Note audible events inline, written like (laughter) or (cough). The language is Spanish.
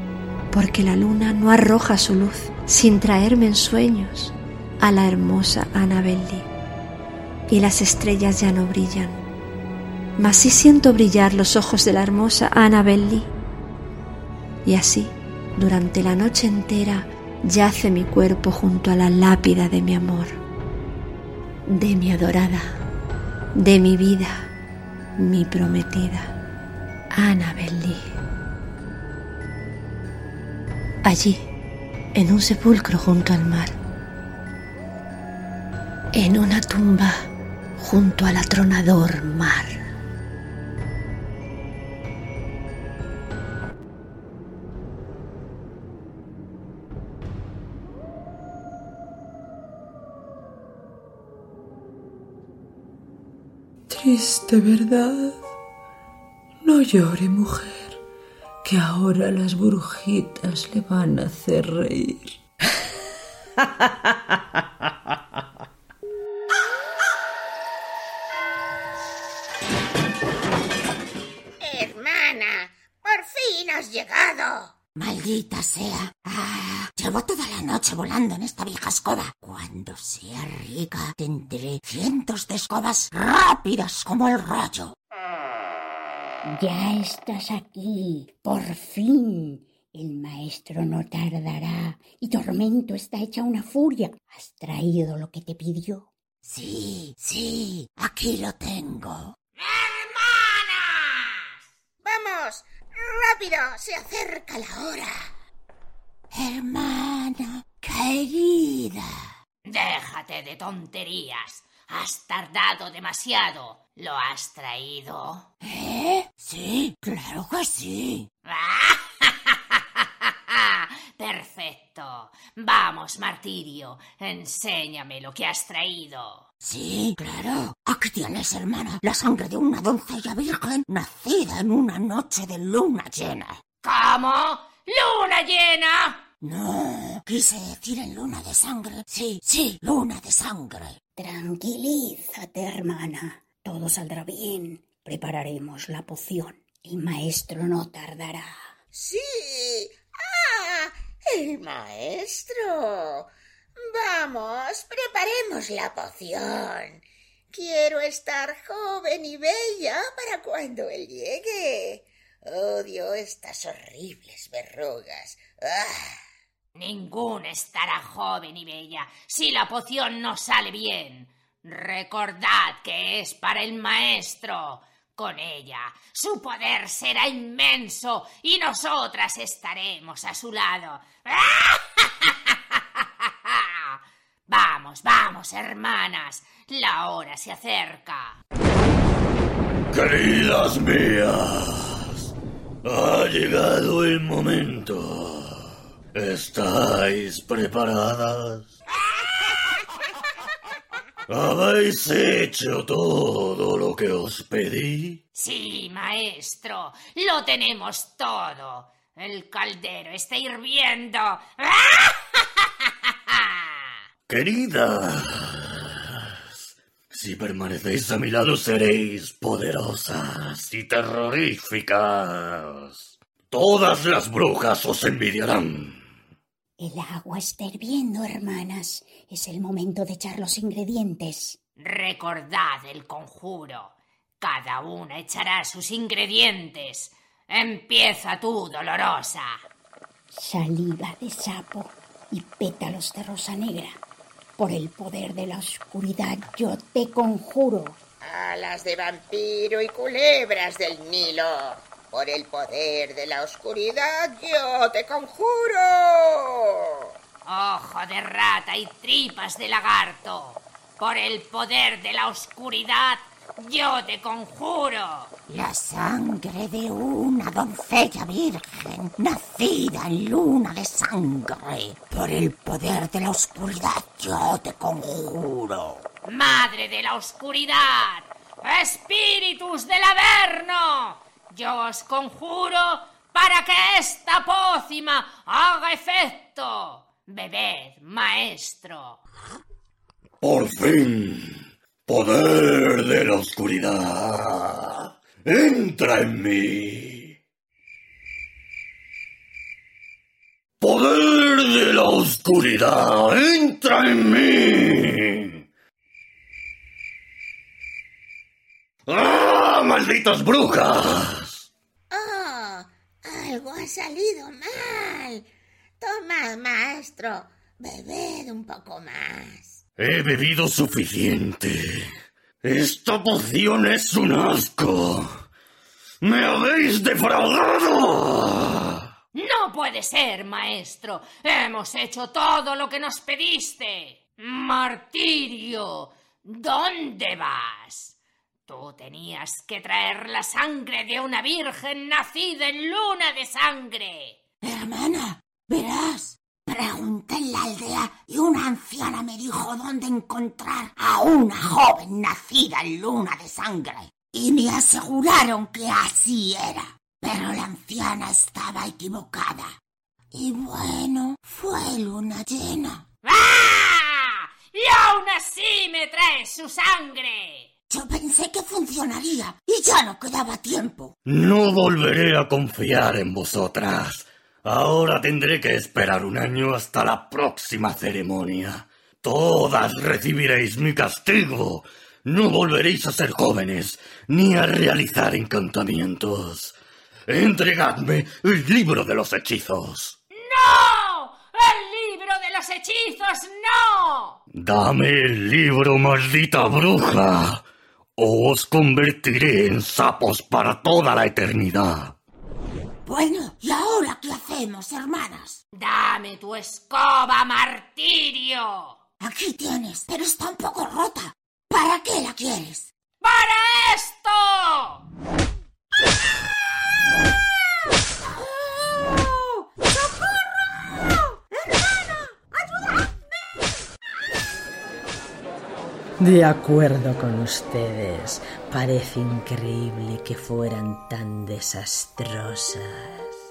Porque la luna no arroja su luz sin traerme en sueños a la hermosa Annabel Y las estrellas ya no brillan, mas sí siento brillar los ojos de la hermosa Annabel Y así, durante la noche entera, yace mi cuerpo junto a la lápida de mi amor, de mi adorada, de mi vida, mi prometida, Annabel Allí, en un sepulcro junto al mar, en una tumba junto al atronador mar. Triste verdad. No llore, mujer que ahora las brujitas le van a hacer reír. Hermana, por fin has llegado. Maldita sea. Ah, llevo toda la noche volando en esta vieja escoba. Cuando sea rica, tendré cientos de escobas rápidas como el rayo. Ya estás aquí, por fin. El maestro no tardará y Tormento está hecha una furia. ¿Has traído lo que te pidió? Sí, sí, aquí lo tengo. ¡Hermanas! ¡Vamos! ¡Rápido! Se acerca la hora. Hermana querida. Déjate de tonterías. Has tardado demasiado. ¿Lo has traído? ¿Eh? Sí, claro que sí. (laughs) Perfecto. Vamos, Martirio, enséñame lo que has traído. Sí, claro. Aquí tienes, hermana, la sangre de una doncella virgen nacida en una noche de luna llena. ¿Cómo? ¿Luna llena? No, quise decir en luna de sangre. Sí, sí, luna de sangre. Tranquilízate, hermana. Todo saldrá bien. Prepararemos la poción. El maestro no tardará. Sí. ¡Ah! El maestro. Vamos, preparemos la poción. Quiero estar joven y bella para cuando él llegue. Odio estas horribles verrugas. ¡Ah! Ningún estará joven y bella si la poción no sale bien. Recordad que es para el maestro. Con ella su poder será inmenso y nosotras estaremos a su lado. (laughs) Vamos, vamos, hermanas. La hora se acerca. Queridas mías, ha llegado el momento. ¿Estáis preparadas? ¿Habéis hecho todo lo que os pedí? Sí, maestro, lo tenemos todo. El caldero está hirviendo. (laughs) Queridas, si permanecéis a mi lado seréis poderosas y terroríficas. Todas las brujas os envidiarán. El agua está hirviendo, hermanas. Es el momento de echar los ingredientes. Recordad el conjuro. Cada una echará sus ingredientes. Empieza tú, dolorosa. Saliva de sapo y pétalos de rosa negra. Por el poder de la oscuridad yo te conjuro. Alas de vampiro y culebras del Nilo. Por el poder de la oscuridad yo te conjuro. Ojo de rata y tripas de lagarto. Por el poder de la oscuridad yo te conjuro. La sangre de una doncella virgen, nacida en luna de sangre. Por el poder de la oscuridad yo te conjuro. Madre de la oscuridad. Espíritus del Averno. Yo os conjuro para que esta pócima haga efecto. Bebed, maestro. Por fin, poder de la oscuridad, entra en mí. Poder de la oscuridad, entra en mí. ¡Ah, malditas brujas! Algo ha salido mal. Tomad, maestro, bebed un poco más. He bebido suficiente. Esta poción es un asco. ¡Me habéis defraudado! No puede ser, maestro. Hemos hecho todo lo que nos pediste. Martirio, ¿dónde vas? Tú tenías que traer la sangre de una virgen nacida en luna de sangre. Hermana, verás. Pregunté en la aldea y una anciana me dijo dónde encontrar a una joven nacida en luna de sangre. Y me aseguraron que así era. Pero la anciana estaba equivocada. Y bueno, fue luna llena. ¡Ah! Y aún así me traes su sangre. Yo pensé que funcionaría y ya no quedaba tiempo. No volveré a confiar en vosotras. Ahora tendré que esperar un año hasta la próxima ceremonia. Todas recibiréis mi castigo. No volveréis a ser jóvenes ni a realizar encantamientos. Entregadme el libro de los hechizos. ¡No! ¡El libro de los hechizos no! Dame el libro, maldita bruja. O os convertiré en sapos para toda la eternidad. Bueno, ¿y ahora qué hacemos, hermanas? Dame tu escoba, martirio. Aquí tienes, pero está un poco rota. ¿Para qué la quieres? ¡Para esto! De acuerdo con ustedes, parece increíble que fueran tan desastrosas.